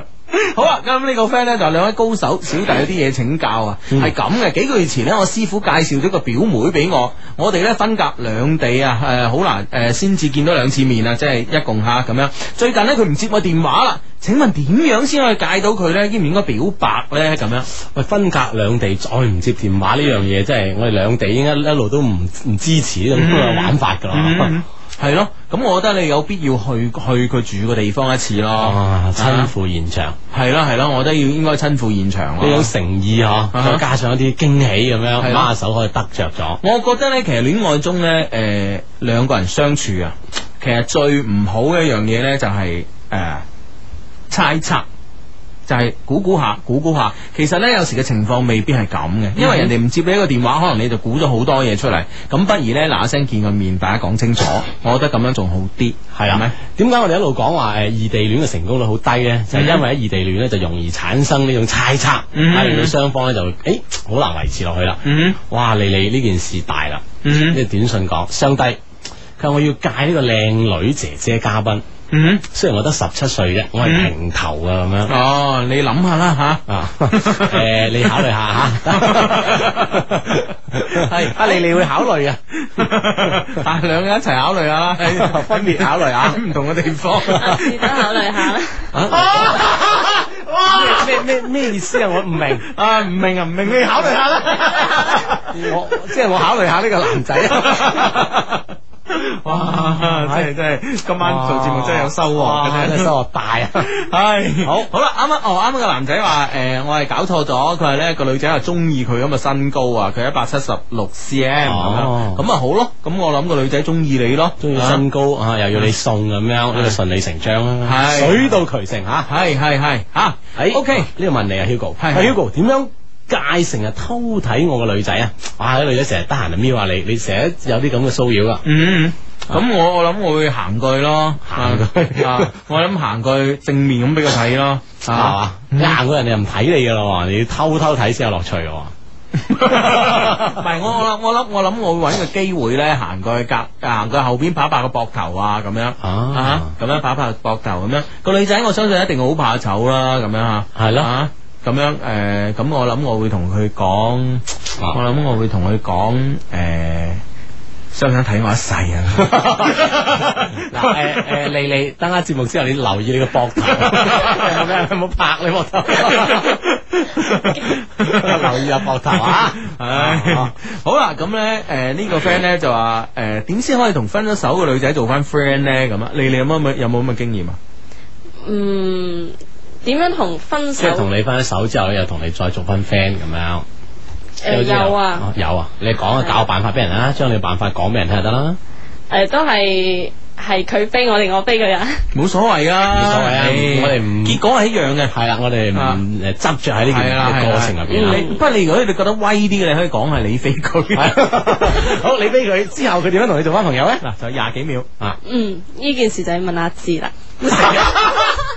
好啊，咁呢個 friend 咧就兩位高手，小弟有啲嘢請教啊，嗯係咁嘅。幾個月前呢，我師傅介紹咗個表妹俾我，我哋咧分隔兩地啊，誒、好難誒先至見到兩次面啊，即係一共下咁樣。最近呢，佢唔接我電話啦，請問點樣先可以戒到佢呢？應唔應該表白呢？咁樣喂，分隔兩地再唔接電話呢樣嘢，真係我哋兩地應該一路都唔唔支持呢種嗯玩法㗎啦。哦係咯，咁我覺得你有必要去去佢住個地方一次咯。啊，親赴現場，系啦系啦，我覺得要應該親赴現場啊呢種咯。誠意嗬，哈再加上一啲驚喜咁係樣，咯孖手可以得着咗。我覺得咧，其實戀愛中咧，诶、兩個人相處啊，其實最唔好嘅一樣嘢咧，就係呃猜測。就係估估下，估估下。其實咧，有時嘅情況未必係咁嘅，因為人哋唔接你一個電話，可能你就估咗好多嘢出嚟。咁不如咧嗱一聲見個面，大家講清楚。我覺得咁樣仲好啲，係係咪啦，點解我哋一路講話誒異地戀嘅成功率好低咧？就係因為喺異地戀咧就容易產生呢種猜測，嗯啊令到雙方咧就誒好難維持落去啦。嗯哇！你你呢件事大啦，嗯呢短信講相低，佢話我要戒呢個靚女姐姐嘉賓。嗯，雖然我得十七歲啫，我係平頭噶咁 樣哦，你諗下啦吓。啊， 誒，你考慮下 吓，係啊，你你會考 慮啊，但系啊兩個一齊考慮下啊啦， 分別考慮啊 下喺唔同嘅地方。啊，值得考慮下啦。啊咩咩咩咩意思啊？我唔明， 啊，唔明啊，唔明你考慮下啦。 我即係我考慮下 呢個男 仔。 哇！真係真係，今晚做節目真係有收穫哇嘅真係收穫大啊！系好好啦，啱啱哦，啱啱個男仔話诶，誒我係搞錯咗，佢係咧個女仔係中意佢咁嘅身高啊，佢一百七十六 cm 咁哦樣，咁啊好咯，咁我諗個女仔中意你咯，中意身高啊，又要你送咁樣，呢個順理成章啦。係水到渠成吓。啊，係係係吓，诶 OK 呢個問你啊，Hugo，係喂 Hugo 點樣戒成日偷睇我個女仔啊？哇！啲女仔成日得閒就瞄下你，你成日有啲咁嘅騷擾啊！嗯。咁我我谂我會行過去咯，行去啊！我諗行過去正面咁俾佢睇咯，啊系嘛？嗯你行過人哋就唔睇你噶咯，你要偷偷睇先有樂趣嘅喎。 啊唔係我我諗我諗我諗我會揾個機會咧行過去隔啊行過去後邊拍一拍個膊頭啊咁樣啊咁樣拍一拍個膊頭咁樣個女仔我相信一定好怕醜啦咁樣嚇係咯啊咁樣誒咁、我諗我會同佢講，我啊諗我會同佢講誒。想唔想睇我一世啊？ 嗱，诶诶，誒你你等下節目之後，你留意你個膊 頭，有咩有冇拍你膊 頭？留意下膊頭 啊！唉，好啦，咁咧，诶呢個 friend 咧就話，诶點先可以同分咗手嘅女仔做翻 friend 咧？咁啊，你你有冇咁有冇咁嘅經驗啊？嗯，點樣同分即手？係同你分咗手之後，又同你再做翻 friend 咁樣。誒有啊，哦有啊，你講啊，搞個辦法俾人啦，將你辦法講俾人聽就得啦。誒都係係佢飛我定我飛佢啊？冇所謂啊，冇所謂啊唉我哋唔結果係一樣嘅。係啦，我哋啊唔誒執着喺呢係啦，件係啦過程入邊啊嗯你啦。不過你如果你覺得威啲嘅，你可以講係你飛佢。 好，你俾佢之後，佢點樣同你做翻朋友咧？嗱，仲有廿幾秒。嗯，呢件事就要問阿志啦。